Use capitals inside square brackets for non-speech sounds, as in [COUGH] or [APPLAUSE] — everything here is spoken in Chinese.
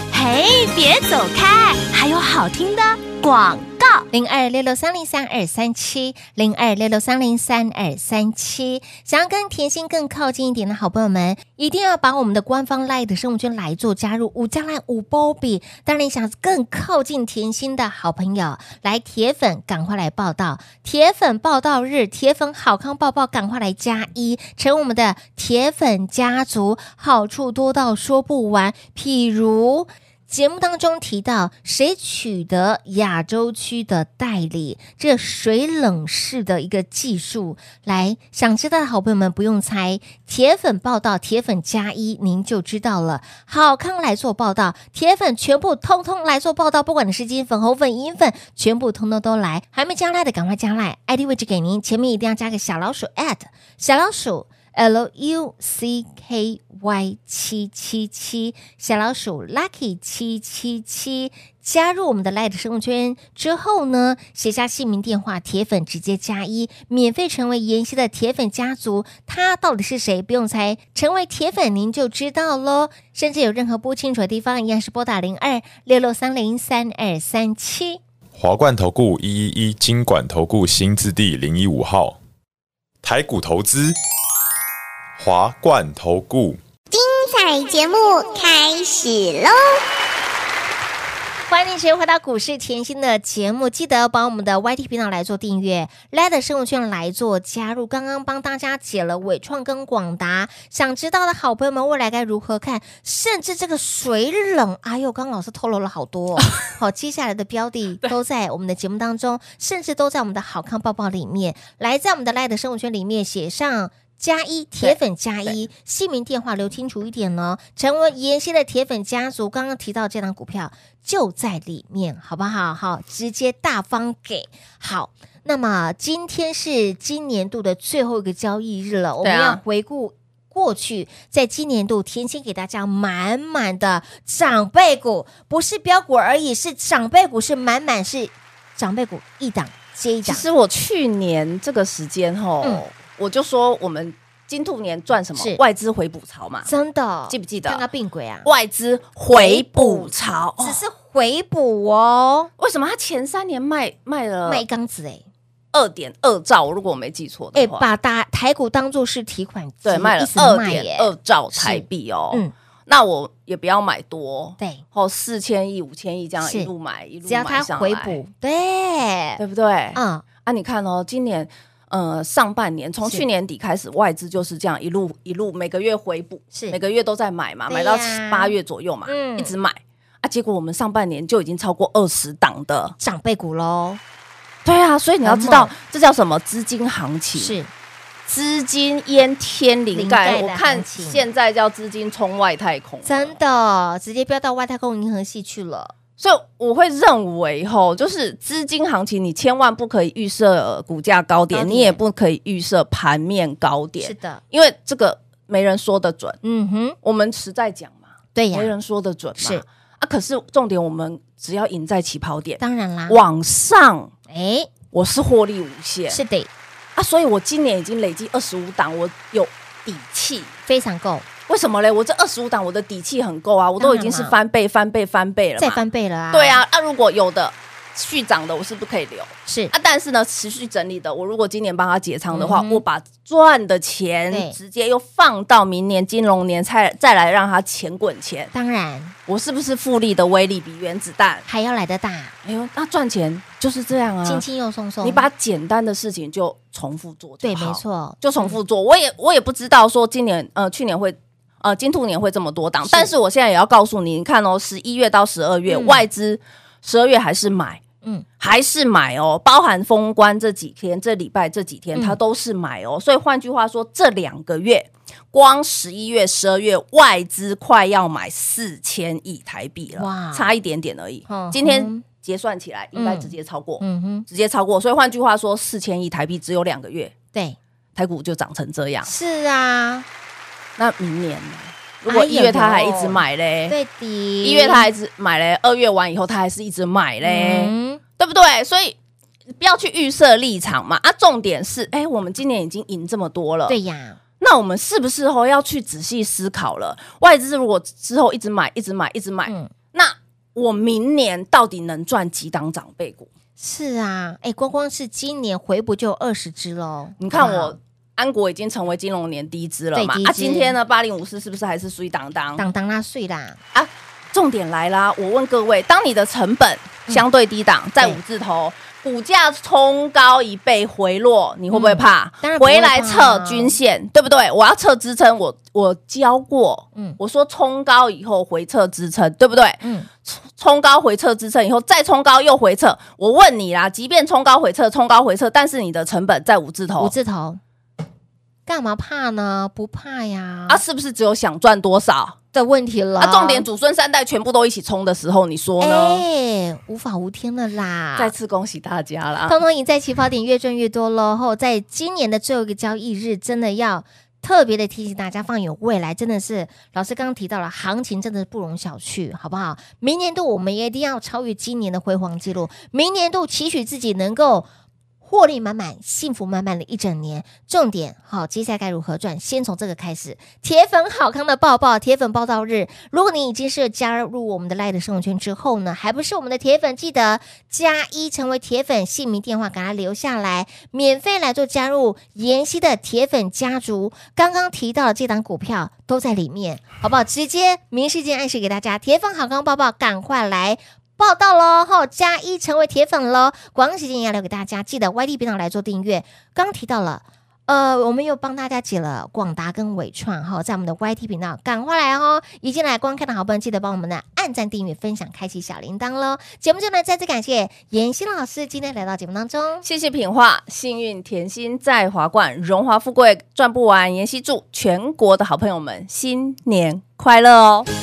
嘿，别走开，还有好听的广告。零二六六三零三二三七，零二六六三零三二三七。想要跟甜心更靠近一点的好朋友们，一定要把我们的官方 LINE 的生活圈来做加入，五加来五波比。当然，想更靠近甜心的好朋友，来铁粉赶快来报道，铁粉报道日，铁粉好康抱抱，赶快来加一，成我们的铁粉家族，好处多到说不完，譬如。节目当中提到，谁取得亚洲区的代理，这水冷式的一个技术，来，想知道的好朋友们不用猜，铁粉报道，铁粉加一，您就知道了。好康来做报道，铁粉全部通通来做报道，不管你是金粉、红粉、银粉，全部通通都来。还没加赖的赶快加赖，ID 位置给您，前面一定要加个小老鼠 at 小老鼠。L U C K Y 七七七，小老鼠 Lucky 七七七。加入我们的 Light 生活圈之后呢，写下姓名、电话，铁粉直接加一，免费成为妍希的铁粉家族。他到底是谁？不用猜，成为铁粉您就知道喽。甚至有任何不清楚的地方，一样是拨打零二六六三零三二三七。华冠投顾一一一金管投顾新字第零一五号，台股投资，华冠投顾。彩节目开始喽！欢迎持续回到股市甜心的节目，记得帮我们的 YT 频道来做订阅，Lad 生活圈来做加入。刚刚帮大家解了伟创跟广达，想知道的好朋友们未来该如何看，甚至这个水冷，哎呦，刚刚老师透露了好多、哦。好，接下来的标 [LAUGHS] 的都在我们的节目当中，甚至都在我们的好看抱抱里面，来在我们的 Lad 生活圈里面写上。加一铁粉加一，姓名电话留清楚一点哦。成为妍希的铁粉家族，刚刚提到这档股票就在里面，好不好？好，直接大方给好。那么今天是今年度的最后一个交易日了，我们对啊要回顾过去，在今年度甜心给大家满满的长辈股，不是标股而已，是长辈股，是满满是长辈股一档接一其档，实我去年这个时间吼，嗯我就说我们金兔年赚什么是外资回补潮嘛，真的记不记得看到病鬼啊？外资回补潮。只哦是回补哦，为什么他前三年卖卖了卖一缸子哎二点二兆？如果我没记错哎，的话，把大台股当做是提款机，对，卖一了直二卖点耶二兆台币哦。嗯，那我也不要买多，对，哦，四千亿、五千亿这样是一路买一路只要买它上回来，补，对，对不对？嗯，啊，你看哦，今年呃上半年从是去年底开始，外资就是这样一路一路每个月回补，是每个月都在买嘛，对买到呀八月左右嘛，嗯一直买啊。结果我们上半年就已经超过二十档的，长辈股喽，对啊，所以你要很知道猛这叫什么资金行情，是资金淹天灵灵盖。盖的我看行情现在叫资金冲外太空，真的，直接飙到外太空银河系去了，所以我会认为吼，就是资金行情，你千万不可以预设呃股价高点，高点你也不可以预设盘面高点，是的，因为这个没人说得准，嗯哼，我们实在讲嘛，对没哎呀，人说得准嘛。是啊，可是重点我们只要赢在起跑点，当然啦，往上哎，我是获利无限是的，啊，所以我今年已经累积二十五档，我有底气。非常够，为什么嘞？我这二十五档我的底气很够啊，我都已经是当然啦翻倍、翻倍、翻倍了嘛，再翻倍了啊，对，啊，那、如果有的续涨的，我是不可以留啊。是但是呢，持续整理的，我如果今年帮他结仓的话，嗯哼我把赚的对钱直接又放到明年金融年，再再来让它钱滚钱，当然我是不是复利的威力比原子弹？还要来得大，哎呦，那赚钱就是这样啊！轻轻又松松，你把简单的事情就重复做就对，好没，错，就重复做。我也我也不知道说今年呃去年会。呃，金兔年会这么多档，但是我现在也要告诉你，你看哦，十一月到十二月，嗯外资十二月还是买，嗯，还是买哦，包含封关这几天、这礼拜这几天，嗯它都是买哦。所以换句话说，这两个月，光十一月、十二月，外资快要买四千亿台币了，哇差一点点而已。嗯今天结算起来，应该直接超过，嗯哼，直接超过。所以换句话说，四千亿台币只有两个月，对，台股就涨成这样。是啊，那明年呢？如果哎一月它还呦一直买嘞，对的，一月它还是买嘞，二月完以后它还是一直买嘞。嗯对不对？所以不要去预设立场嘛。啊，重点是，哎，我们今年已经赢这么多了，对呀，那我们是不是哦要去仔细思考了？外资如果之后一哎直买、一直买、一直买，嗯那我明年到底能赚几档长辈股？是啊，哎，光光是今年回补就有二十只喽。你看好我安国已经成为金融年第一支了嘛对第一？啊，支今天呢，八零五四是不是还是水当当？当当纳税啦，啊，重点来啦！我问各位，当你的成本相对低档，在嗯对五字头，股价冲高一倍回落，你会不会怕？嗯当然不会回来怕测啊均线，对不对？我要测支撑，我我教过，嗯我说冲高以后回测支撑，对不对？嗯，冲高回撤支撑以后，再冲高又回撤。我问你啦，即便冲高回撤，冲高回撤，但是你的成本在五字头，五字头，干嘛怕呢？不怕呀，啊，是不是只有想赚多少？的问题了。啊，重点祖孙三代全部都一起冲的时候，你说呢？哎，无法无天了啦。再次恭喜大家啦！通通赢在起跑点越赚越多喽。后在今年的最后一个交易日，真的要特别的提醒大家，放眼未来，真的是老师刚刚提到了，行情真的是不容小觑，好不好？明年度我们也一定要超越今年的辉煌记录，明年度期许自己能够。获利满满、幸福满满的一整年，重点好，接下来该如何赚？先从这个开始。铁粉好康的抱抱，铁粉报道日。如果你已经是加入我们的 l i 的生活圈之后呢，还不是我们的铁粉，记得加一成为铁粉，姓名、电话给他留下来，免费来做加入妍希的铁粉家族。刚刚提到的这档股票都在里面，好不好？直接明示见暗示给大家，铁粉好康抱抱，赶快来！报道喽！吼，加一成为铁粉喽！广告时间也要留给大家，记得 YD 频道来做订阅。刚刚提到了，呃，我们又帮大家解了广达跟伟创哈，在我们的 YT 频道，赶快来哦！已经来观看的好朋友，记得帮我们的按赞、订阅、分享、开启小铃铛喽！节目最后呢，再次感谢妍希老师今天来到节目当中，谢谢品画，幸运甜心在华冠，荣华富贵赚不完。妍希祝全国的好朋友们新年快乐哦！